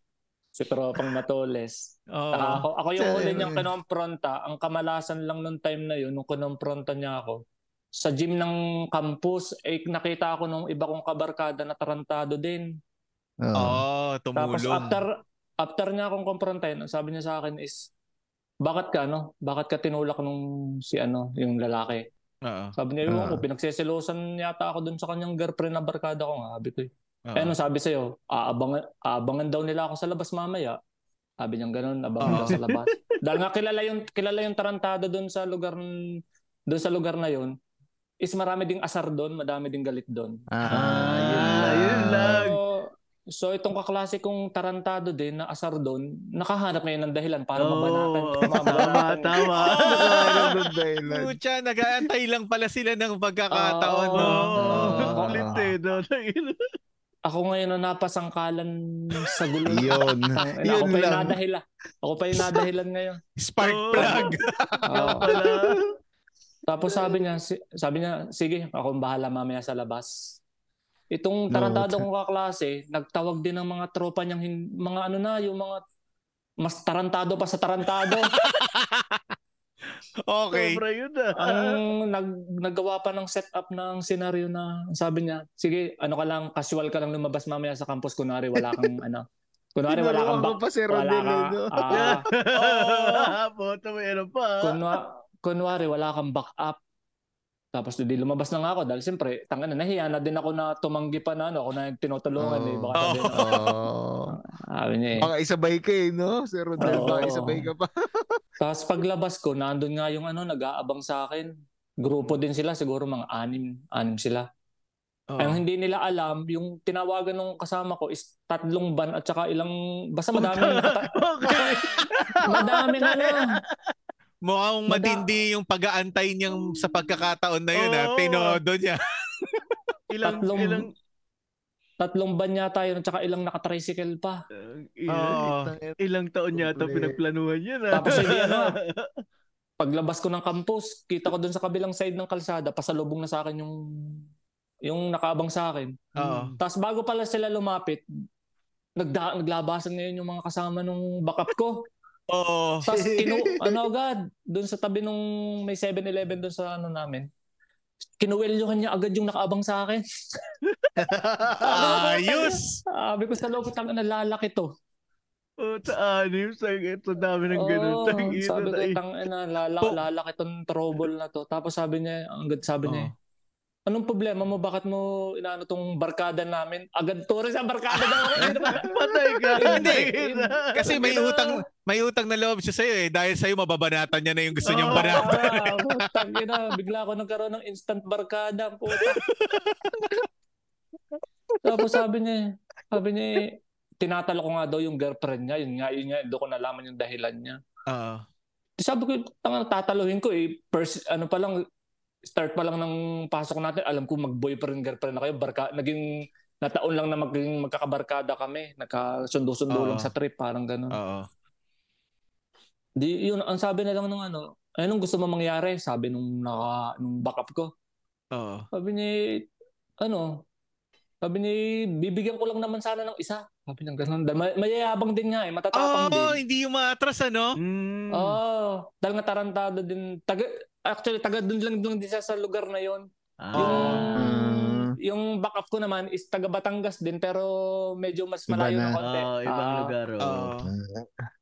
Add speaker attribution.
Speaker 1: si tropang matoles. Tsaka
Speaker 2: Oo.
Speaker 1: ako, ako yung huli
Speaker 3: Sir.
Speaker 1: niyang kinompronta. Ang kamalasan lang nung time na yun, nung kinompronta niya ako, sa gym ng campus, eh, nakita ako nung iba kong kabarkada na tarantado din.
Speaker 3: Oo.
Speaker 2: Oo,
Speaker 1: Tapos
Speaker 2: tumulong.
Speaker 1: after after niya akong kumprontahin, ang sabi niya sa akin is bakit ka ano? Bakit ka tinulak nung si ano, yung lalaki?
Speaker 2: Oo.
Speaker 1: Sabi niya, yung
Speaker 3: Ah.
Speaker 1: ko, pinagseselosan yata ako dun sa kanyang girlfriend na barkada ko nga, sabi ko. eh.
Speaker 2: oo.
Speaker 1: Eh, ano sabi sa'yo? Aabangan, aabangan daw nila ako sa labas mamaya. Sabi niya ganun, abangan
Speaker 2: Oo.
Speaker 1: daw sa labas. Dahil nga kilala yung kilala yung tarantado doon sa lugar doon sa lugar na yun is marami ding asar doon, madami ding galit doon.
Speaker 3: Ah, yun
Speaker 4: Ah,
Speaker 3: lang.
Speaker 4: yun lang.
Speaker 1: So, so itong kaklase kong tarantado din na asar doon, nakahanap ngayon ng dahilan para
Speaker 4: Oo.
Speaker 1: mabanatan.
Speaker 4: Tama,
Speaker 1: mabanatan.
Speaker 4: tama.
Speaker 3: Nakahanap ng dahilan.
Speaker 2: Pucha, nag-aantay lang pala sila ng pagkakataon,
Speaker 1: Oo.
Speaker 2: no?
Speaker 4: Oo.
Speaker 3: Oo.
Speaker 4: Kulit eh, no?
Speaker 1: Ako ngayon na napasangkalan sa gulo.
Speaker 3: Yun.
Speaker 1: Tang-
Speaker 3: Yun
Speaker 1: ako pa yung
Speaker 3: lang.
Speaker 1: nadahilan. Ako pa yung nadahilan ngayon.
Speaker 2: Spark
Speaker 4: Oo.
Speaker 2: plug.
Speaker 1: Oo.
Speaker 4: Wala.
Speaker 1: Tapos sabi niya, si- sabi niya, sige, ako ang bahala mamaya sa labas. Itong tarantado
Speaker 3: No,
Speaker 1: kong kaklase, nagtawag din ng mga tropa niyang hin- mga ano na, yung mga mas tarantado pa sa tarantado.
Speaker 2: Okay.
Speaker 4: Sobra yun ah.
Speaker 1: ang nag, naggawa pa ng setup ng senaryo na sabi niya, sige, ano ka lang, casual ka lang lumabas mamaya sa campus, kunwari wala kang ano. Kunwari wala kang
Speaker 3: Tinuruan ko
Speaker 1: bak-
Speaker 3: pa si
Speaker 1: wala
Speaker 3: Rodel. eh,
Speaker 1: ka,
Speaker 3: no?
Speaker 1: ah,
Speaker 4: Oh, puta may ano pa. ah.
Speaker 1: kunwa- kunwari wala kang backup. Tapos di lumabas na nga ako dahil siyempre, tanga na, nahiya na din ako na tumanggi pa na ano, ako na yung tinutulungan
Speaker 3: Oo.
Speaker 1: eh. Baka
Speaker 3: Oh.
Speaker 1: sabihin,
Speaker 2: Oo.
Speaker 3: Oo.
Speaker 1: sabi niya eh.
Speaker 3: Baka isabay ka eh, no? Si Rodel,
Speaker 1: Oo.
Speaker 3: baka isabay ka pa.
Speaker 1: Tapos paglabas ko, nandun nga yung ano, nag-aabang sa akin. Grupo din sila, siguro mga anim, anim sila. Ang hindi nila alam, yung tinawagan ng kasama ko is tatlong ban at saka ilang basta madami na nakata-
Speaker 4: Okay.
Speaker 1: madami na na.
Speaker 2: Mukhang
Speaker 1: Mada-
Speaker 2: matindi yung pag-aantay niyang sa pagkakataon na yun, ha?
Speaker 4: Oo.
Speaker 2: Tinodo niya.
Speaker 4: Ilang,
Speaker 1: Tatlong-
Speaker 4: ilang,
Speaker 1: Tatlong ban yata yun at saka ilang nakatricycle pa.
Speaker 4: uh, ilang,
Speaker 2: Oo.
Speaker 4: ilang taon yata
Speaker 3: Uli.
Speaker 4: pinagplanuhan yun ah.
Speaker 1: Tapos hindi ano, paglabas ko ng campus, kita ko dun sa kabilang side ng kalsada, pasalubong na sa akin yung yung nakaabang sa akin.
Speaker 2: Oo.
Speaker 1: Tapos bago pala sila lumapit, nagda- naglabasan ngayon yung mga kasama nung backup ko.
Speaker 2: Oo.
Speaker 1: Tapos kinu ano agad, doon sa tabi nung may 7-Eleven doon sa ano namin. Kinuwelyohan niya agad yung nakaabang sa akin.
Speaker 2: Ayos!
Speaker 1: Sabi ko sa loob, tang nalalaki to.
Speaker 4: Puta, anim sa ito dami ng ganun.
Speaker 1: Oo,
Speaker 4: Tang ina
Speaker 1: sabi ko,
Speaker 4: na eh.
Speaker 1: tang ina, lala, lalaki tong trouble na to. Tapos sabi niya, ang agad sabi niya, anong problema mo? Bakit mo inaano tong barkada namin? Agad to rin sa barkada eh, namin.
Speaker 4: Patay ka.
Speaker 2: Hindi.
Speaker 4: Tangina.
Speaker 2: Kasi may utang may utang na loob siya sa'yo eh. Dahil sa'yo, mababanatan niya na yung gusto
Speaker 1: Oh,
Speaker 2: niyang
Speaker 4: Oo.
Speaker 2: banatan.
Speaker 1: na, bigla ako nagkaroon ng instant barkada, puta. Tapos sabi niya, sabi niya, tinatalo ko nga daw yung girlfriend niya, yun nga, yun nga, doon ko nalaman yung dahilan niya.
Speaker 2: Oo.
Speaker 1: Sabi ko, tanga, tataluhin ko eh, first, ano pa lang, start pa lang ng pasok natin, alam ko mag-boyfriend, girlfriend na kayo, barka, naging, nataon lang na maging magkakabarkada kami, nagkasundo-sundo
Speaker 2: Oo.
Speaker 1: lang sa trip, parang ganun.
Speaker 2: Oo.
Speaker 1: Di, yun, ang sabi na lang ng ano, anong gusto mo mangyari? Sabi nung, naka, nung backup ko.
Speaker 2: Oo.
Speaker 1: Sabi niya, ano, Sabi ni, bibigyan ko lang naman sana ng isa. Sabi ng ganun. Da- may- Mayayabang din nga eh,
Speaker 2: Oo,
Speaker 1: matatapang
Speaker 2: oh,
Speaker 1: din.
Speaker 2: hindi yung maatras, ano?
Speaker 4: Mm.
Speaker 1: Oo, dahil nga tarantado din. Taga, actually, taga doon lang doon din siya sa lugar na yon.
Speaker 4: Ah.
Speaker 1: Yung,
Speaker 3: Ah.
Speaker 1: yung backup ko naman is taga Batangas din, pero medyo mas
Speaker 3: Iba
Speaker 1: malayo
Speaker 3: na.
Speaker 1: na konti.
Speaker 4: Oo, ibang
Speaker 1: Ah,
Speaker 4: lugar. oo.
Speaker 2: Oo.